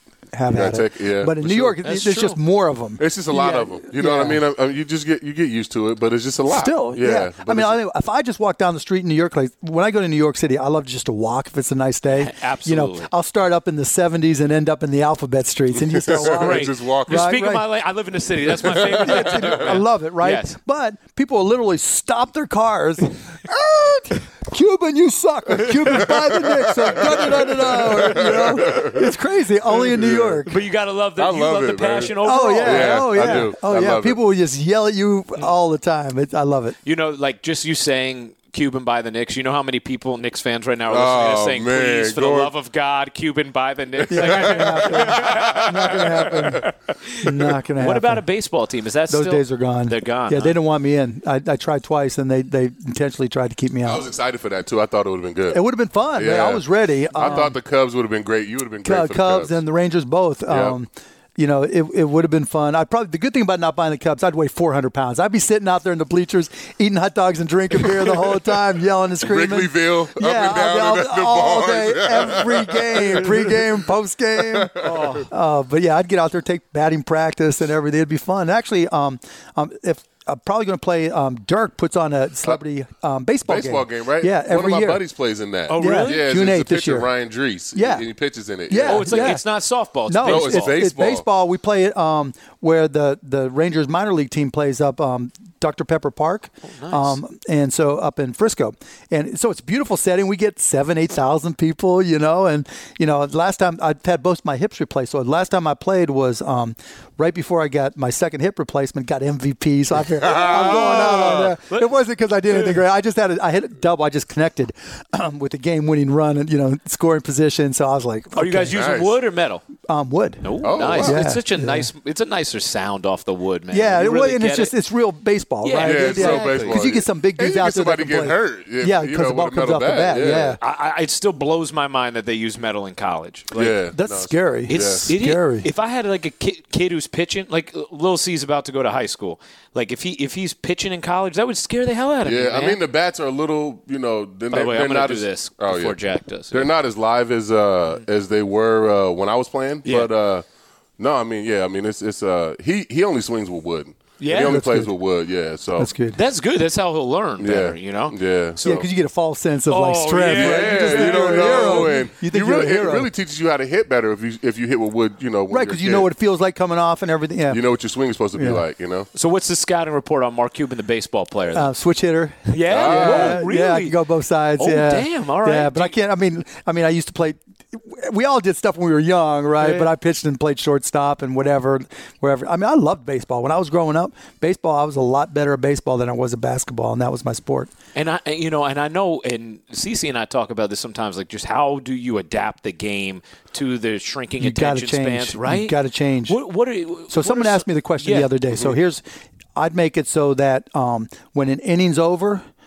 have You at gotta it. take- yeah, but in for New sure. York, That's there's true. just more of them. It's just a lot Yeah, of them. You know what I yeah. mean? I, I mean? You just get you get used to it, but it's just a lot. Still, yeah. but I mean, it's- I, if I just walk down the street in New York, like when I go to New York City, I love just to walk if it's a nice day. You Absolutely. know, I'll start up in the 70s and end up in the alphabet streets, and you start walking. Right. Just walking. You're Right, speaking right. my language. I live in a city. That's my favorite. thing to do, I man. love it, right? Yes. But people will literally stop their cars. "Erk! Cuban, you suck. Or Cuban, buy the Knicks. Or da, da, da, da, da, or, you know? It's crazy. Only in New York. But you gotta love the I you love love, the it, man. passion overall. Oh yeah. Yeah, oh I yeah, do. oh I yeah. love it. People will just yell at you all the time. It, I love it. You know, like just you saying Cuban by the Knicks. You know how many people Knicks fans right now are listening Oh, to saying, man, "Please, for the go- love of God, Cuban by the Knicks." Yeah, Like, not gonna happen. Not gonna happen. Not gonna happen. what about a baseball team? Is that Those still, days are gone. They're gone. Yeah, huh? they didn't want me in. I, I tried twice, and they, they intentionally tried to keep me I was out. excited for that too. I thought it would have been good. It would have been fun. man. I was ready. I Um, thought the Cubs would have been great. You would have been great Cubs, for the Cubs and the Rangers both. Um, you know, it, it would have been fun. I probably the good thing about not buying the Cubs, I'd weigh 400 pounds. I'd be sitting out there in the bleachers, eating hot dogs and drinking beer the whole time, yelling and screaming. Wrigleyville, up yeah, and down I'll be in out the all bars. day, every game, pregame, postgame. Oh. Uh, but yeah, I'd get out there, take batting practice and everything. It'd be fun. Actually, um, um, if I'm probably going to play. Um, Dirk puts on a celebrity um, baseball, baseball game, right? Yeah, every One of my year. buddies plays in that. Oh, Yeah. really? Yeah, it's- June it's a 8th this picture of year. Ryan Drees. Yeah. and he pitches in it. Yeah. Oh, it's like Yeah. it's not softball. It's No, baseball. it's baseball. It's baseball. We play it um, where the, the Rangers minor league team plays up um, Dr. Pepper Park, um, and so up in Frisco, and so it's a beautiful setting. We get seven, eight thousand people, you know, and you know, last time I had both my hips replaced. So last time I played was um, right before I got my second hip replacement, got MVP. So I figured, I'm going out on there. It wasn't because I did anything great. I just had a, I hit a double. I just connected um, with the game winning run and you know scoring position. So I was like, Are Oh, you guys using Nice. wood or metal? um, wood? No, Oh, nice. wow. It's Yeah, such a yeah. nice. It's a nicer sound off the wood, man. Yeah, You it, well, really and it's get just it. it's real baseball, Yeah, right? Yeah, it's real baseball. Because you get some big And you dudes get out there that somebody getting can play. hurt, yeah, yeah, you because know, the with ball a comes metal off the bat, bat. Yeah, yeah. I, I, it still blows my mind that they use metal in college. Like, yeah, that's No, it's- scary. It's Yeah. it is- scary. if I had like a kid, kid who's pitching, like uh, Lil C's about to go to high school. Like if he if he's pitching in college, that would scare the hell out of me. Yeah, I man. mean the bats are a little, you know, they're, By the way, they're I'm gonna not do as, this oh, before yeah. Jack does. They're not as live as uh as they were uh, when I was playing, Yeah. but uh no, I mean, yeah, I mean it's it's uh he he only swings with wood. Yeah? he only That's plays good. with wood. Yeah, so That's good. That's good. That's how he'll learn Yeah, better. You know. Yeah, yeah, because you get a false sense of like Oh, strength. yeah. right? yeah, You you, just think don't you're a know, hero. and You think really, you're a hero, it really teaches you how to hit better if you if you hit with wood, you know, when right? you're a Because you kid. know what it feels like coming off and everything. Yeah, you know what your swing is supposed to be Yeah. like, you know. So what's the scouting report on Mark Cuban, the baseball player? then? uh, switch hitter. yeah. Yeah, Whoa, really? yeah, I can go both sides. Oh, yeah. damn, all right. Yeah, but I can't. I mean, I mean, I used to play. We all did stuff when we were young, right? Yeah. But I pitched and played shortstop and whatever, wherever. I mean, I loved baseball when I was growing up. Baseball, I was a lot better at baseball than I was at basketball, and that was my sport. And I, and, you know, and I know, and Cece and I talk about this sometimes. Like, just how do you adapt the game to the shrinking You gotta attention change. spans? Right? You gotta change. What? what are, So someone asked me the question the other day. So here's, I'd make it so that um, when an inning's over,